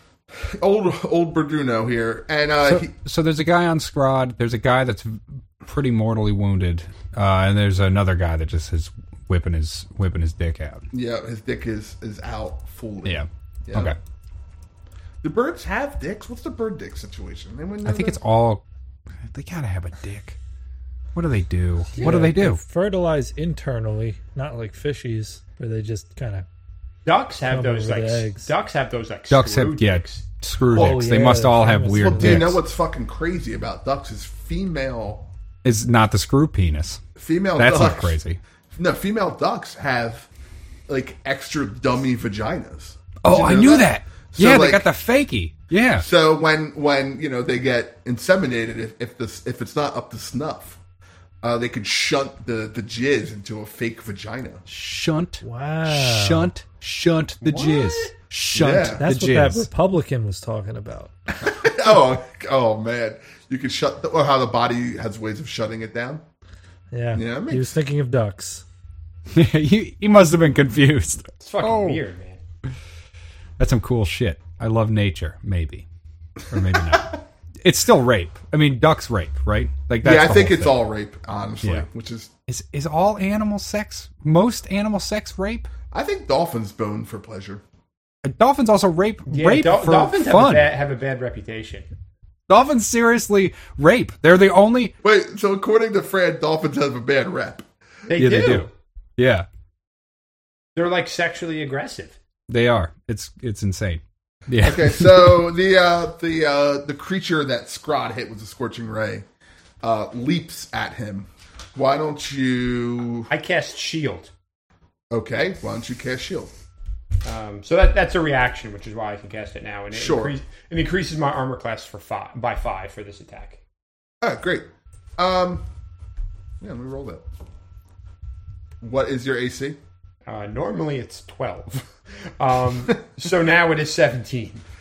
Old old Berduno here, and uh, So, he, so there's a guy on Scrod. There's a guy that's pretty mortally wounded, uh, and there's another guy that just is whipping his whipping his dick out. yeah, his dick is is out fully. Yeah. Yeah. Okay. Do birds have dicks? What's the bird dick situation? Anyone know I think that? it's all. They gotta have a dick. What do they do? What do they do? Fertilize internally, not like fishies, where they just kind of. Ducks have Some those over like the eggs. ducks have those like Ducks screw have yeah, dicks. screw Oh, dicks. they yeah, must all have famous. weird Well, Do you dicks. know what's fucking crazy about ducks is female It's not the screw penis. female That's ducks. not crazy. No, female ducks have like extra dummy vaginas. Did Oh, you I know knew that. So, yeah, like- they got the fakie. Yeah. So when when you know they get inseminated, if if this if it's not up to snuff, uh, they could shunt the the jizz into a fake vagina. Shunt. Wow. Shunt. Shunt the jizz. Shunt Yeah. the That's what jizz. that Republican was talking about. Oh, oh man, you could shut the, or how the body has ways of shutting it down. Yeah. Yeah, it he was thinking of ducks. he, he must have been confused. It's fucking Oh. weird, man. That's some cool shit. I love nature, maybe, or maybe not. It's still rape. I mean, ducks rape, right? Like that's yeah, I the think whole it's thing. all rape, honestly. Yeah. Which is, Is is all animal sex? Most animal sex rape. I think dolphins bone for pleasure. Dolphins also rape Yeah, rape dol- for dolphins have a, fun. bad, have a bad reputation. dolphins seriously rape. They're the only. Wait, so according to Fred, dolphins have a bad rep. They, yeah, do. they do. Yeah, They're like sexually aggressive. they are. It's it's insane. Yeah. Okay, so the uh, the uh, the creature that Scrod hit with the scorching ray uh, leaps at him. Why don't you? I cast shield, Okay, why don't you cast shield? um, so that that's a reaction, which is why I can cast it now, and it, Sure. increase- it increases my armor class for five by five for this attack. Oh, great. Um, yeah, let me roll that. What is your AC? Uh, normally it's twelve, um, so now it is seventeen.